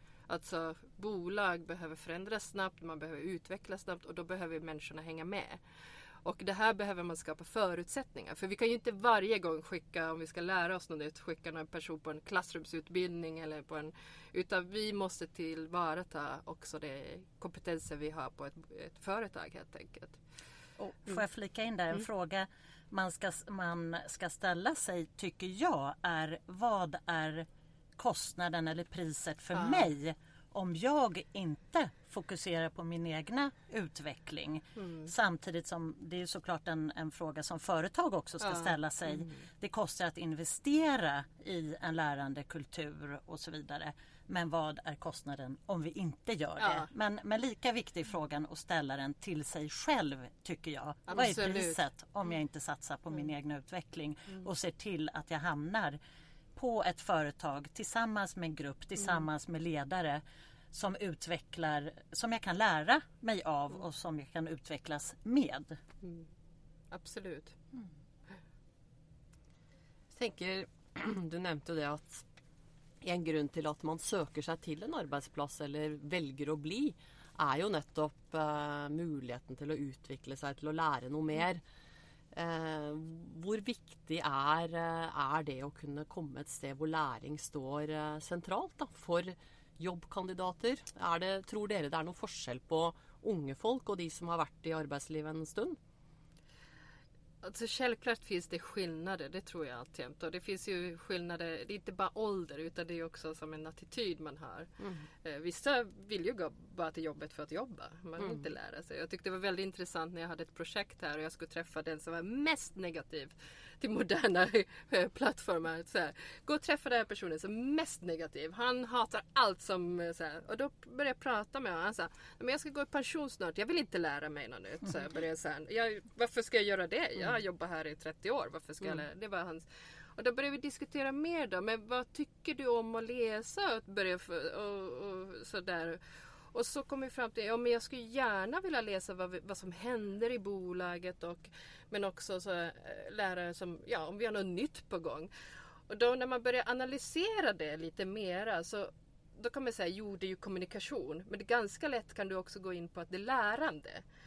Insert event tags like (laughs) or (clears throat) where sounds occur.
Alltså bolag behöver förändras snabbt, man behöver utvecklas snabbt och då behöver människorna hänga med. Och det här behöver man skapa förutsättningar för. Vi kan ju inte varje gång skicka, om vi ska lära oss något nytt, skicka någon person på en klassrumsutbildning eller på en... Utan vi måste tillvarata också de kompetenser vi har på ett, ett företag helt enkelt. Och får jag flika in där en mm. fråga man ska, man ska ställa sig tycker jag är vad är kostnaden eller priset för ja. mig om jag inte fokuserar på min egna utveckling. Mm. Samtidigt som det är såklart en, en fråga som företag också ska ja. ställa sig. Mm. Det kostar att investera i en lärande kultur och så vidare. Men vad är kostnaden om vi inte gör ja. det? Men, men lika viktig frågan att ställa den till sig själv tycker jag. Absolut. Vad är priset om jag inte satsar på min mm. egna utveckling mm. och ser till att jag hamnar på ett företag tillsammans med en grupp, tillsammans med ledare som utvecklar, som jag kan lära mig av och som jag kan utvecklas med. Mm. Absolut. Mm. Jag tänker, (clears throat) du nämnde det att en grund till att man söker sig till en arbetsplats eller väljer att bli är ju nettopp uh, möjligheten till att utveckla sig, till att lära något mer. Hur hvor viktig er, eh, er, det å kunne komme et sted hvor læring står centralt sentralt da, for jobbkandidater? Det, tror dere det er noen forskjell på unge folk og de som har vært i arbeidslivet en stund? Alltså självklart finns det skillnader, det tror jag alltjämt. Och det finns ju skillnader, det är inte bara ålder utan det är också som en attityd man har. Mm. Eh, vissa vill ju gå bara till jobbet för att jobba, man vill mm. inte lära sig. Jag tyckte det var väldigt intressant när jag hade ett projekt här och jag skulle träffa den som var mest negativ till moderna (laughs) eh, plattformar. Så här, gå och träffa den här personen som är mest negativ. Han hatar allt som... Eh, så här, och då började jag prata med honom. Han sa men jag ska gå i pension snart. Jag vill inte lära mig något nytt. Så jag började så här, jag, varför ska jag göra det? Jag har jobbat här i 30 år. Varför ska jag mm. lära? Det var hans... Och då började vi diskutera mer då. Men vad tycker du om att läsa? Och, börja för, och, och sådär. Och så kom vi fram till ja, men jag skulle gärna vilja läsa vad, vad som händer i bolaget och men också så, äh, lära som, ja, om vi har något nytt på gång. Och då när man börjar analysera det lite mera så då kan man säga jo det är ju kommunikation men det ganska lätt kan du också gå in på att det är lärande.